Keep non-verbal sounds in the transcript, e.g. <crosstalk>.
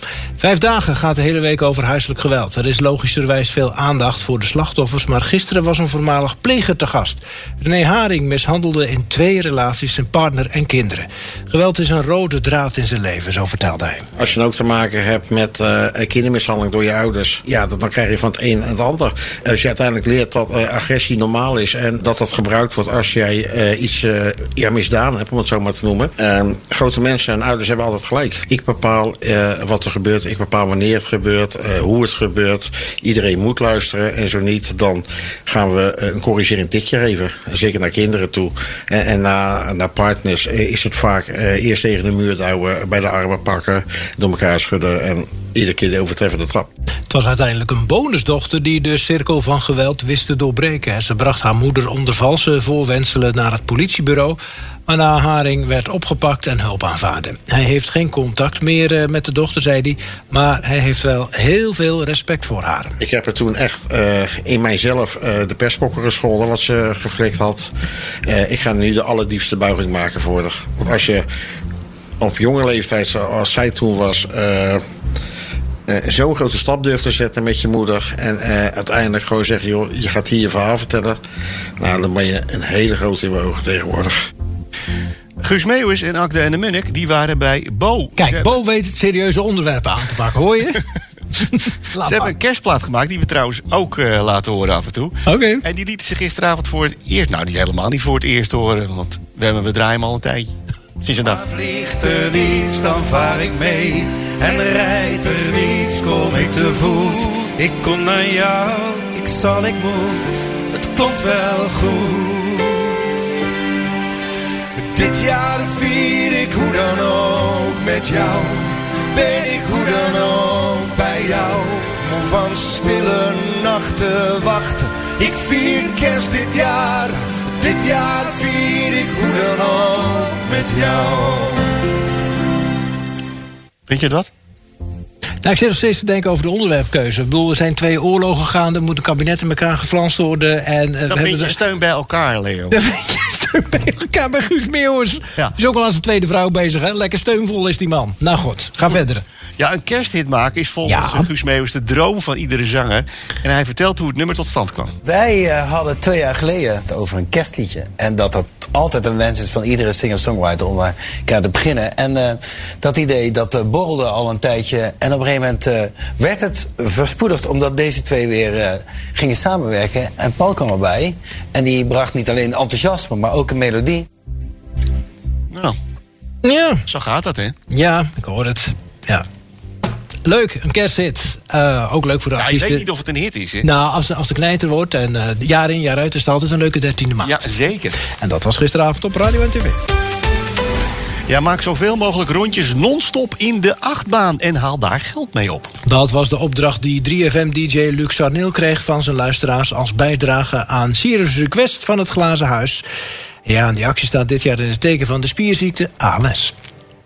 Vijf dagen gaat de hele week over huiselijk geweld. Er is logischerwijs veel aandacht voor de slachtoffers... maar gisteren was een voormalig pleger te gast. René Haring mishandelde in twee relaties zijn partner en kinderen. Geweld is een rode draad in zijn leven, zo vertelde hij. Als je ook te maken hebt met uh, kindermishandeling door je ouders... ja, dan krijg je van het een en het ander. Als je uiteindelijk leert dat uh, agressie normaal is... en dat dat gebruikt wordt als jij uh, iets ja, misdaan hebt, om het zo maar te noemen... Ehm, grote mensen en ouders hebben altijd gelijk. Ik bepaal wat er gebeurt ik bepaal wanneer het gebeurt, uh, hoe het gebeurt. Iedereen moet luisteren. En zo niet, dan gaan we een corrigerend tikje geven. Zeker naar kinderen toe. En, en naar, naar partners is het vaak eerst tegen de muur duwen, bij de armen pakken, door elkaar schudden en iedere keer de overtreffende trap. Het was uiteindelijk een bonusdochter die de cirkel van geweld wist te doorbreken. Ze bracht haar moeder onder valse voorwenselen naar het politiebureau waarna Haring werd opgepakt en hulp aanvaarde. Hij heeft geen contact meer eh, met de dochter, zei hij... maar hij heeft wel heel veel respect voor haar. Ik heb er toen echt uh, in mijzelf uh, de perspokker gescholden... wat ze geflikt had. Uh, ik ga nu de allerdiepste buiging maken voor haar. Want als je op jonge leeftijd, zoals zij toen was... Uh, zo'n grote stap durft te zetten met je moeder. En uh, uiteindelijk gewoon zeggen: joh, je gaat hier je verhaal vertellen. Nou, dan ben je een hele grote in mijn ogen tegenwoordig. Guus Meeuwis en Akde en de Munnik, die waren bij Bo. Kijk, Bo weet het serieuze onderwerpen aan te pakken, hoor je? <laughs> Ze hebben een kerstplaat gemaakt, die we trouwens ook uh, laten horen af en toe. Oké. En die lieten ze gisteravond voor het eerst, nou niet helemaal niet voor het eerst horen, want we, hebben, we draaien hem al een tijdje. Een dag. Vliegt er niets, dan vaar ik mee. En rijdt er niets, kom ik te voet. Ik kom naar jou, ik zal, ik moet. Het komt wel goed. Dit jaar vier ik hoe dan ook met jou. Ben ik hoe dan ook bij jou. Moe van stille nachten wachten. Ik vier kerst dit jaar. Dit jaar vier ik hoe dan ook met jou. Vind je dat? Nou, ik zit nog steeds te denken over de onderwerpkeuze. Ik bedoel, er zijn twee oorlogen gaande, er moet een kabinet in elkaar geflanst worden. En, uh, we Dan vind hebben je de- steun bij elkaar, Leo. Dan vind je steun bij elkaar bij Guus Meeuwis. Ja. Is ook al als een tweede vrouw bezig, hè? Lekker steunvol is die man. Nou goed, ga verder. Ja, een kersthit maken is volgens Guus Meeuwis de droom van iedere zanger. En hij vertelt hoe het nummer tot stand kwam. Wij eh, hadden twee jaar geleden het over een kerstliedje. En dat dat altijd een wens is van iedere singer-songwriter om daar keer te beginnen. En eh, dat idee dat eh, borrelde al een tijdje. En op een gegeven moment eh, werd het verspoedigd omdat deze twee weer eh, gingen samenwerken. En Paul kwam erbij. En die bracht niet alleen enthousiasme, maar ook een melodie. Nou, Ja. zo gaat dat, hè? Ja, ik hoor het. Ja. Leuk, een kersthit. Eh, ook leuk voor de Ja, artiesten. weet niet of het een hit is, hè? Nou, als, als de knijter wordt en eh, jaar in jaar uit is het altijd een leuke dertiende maand. Ja, zeker. En dat was gisteravond op Radio en TV. Ja, maak zoveel mogelijk rondjes non-stop in de achtbaan en haal daar geld mee op. Dat was de opdracht die 3FM-dj Luc Sarneel kreeg van zijn luisteraars... als bijdrage aan Sirius Request van het Glazen Huis. Ja, en die actie staat dit jaar in het teken van de spierziekte ALS.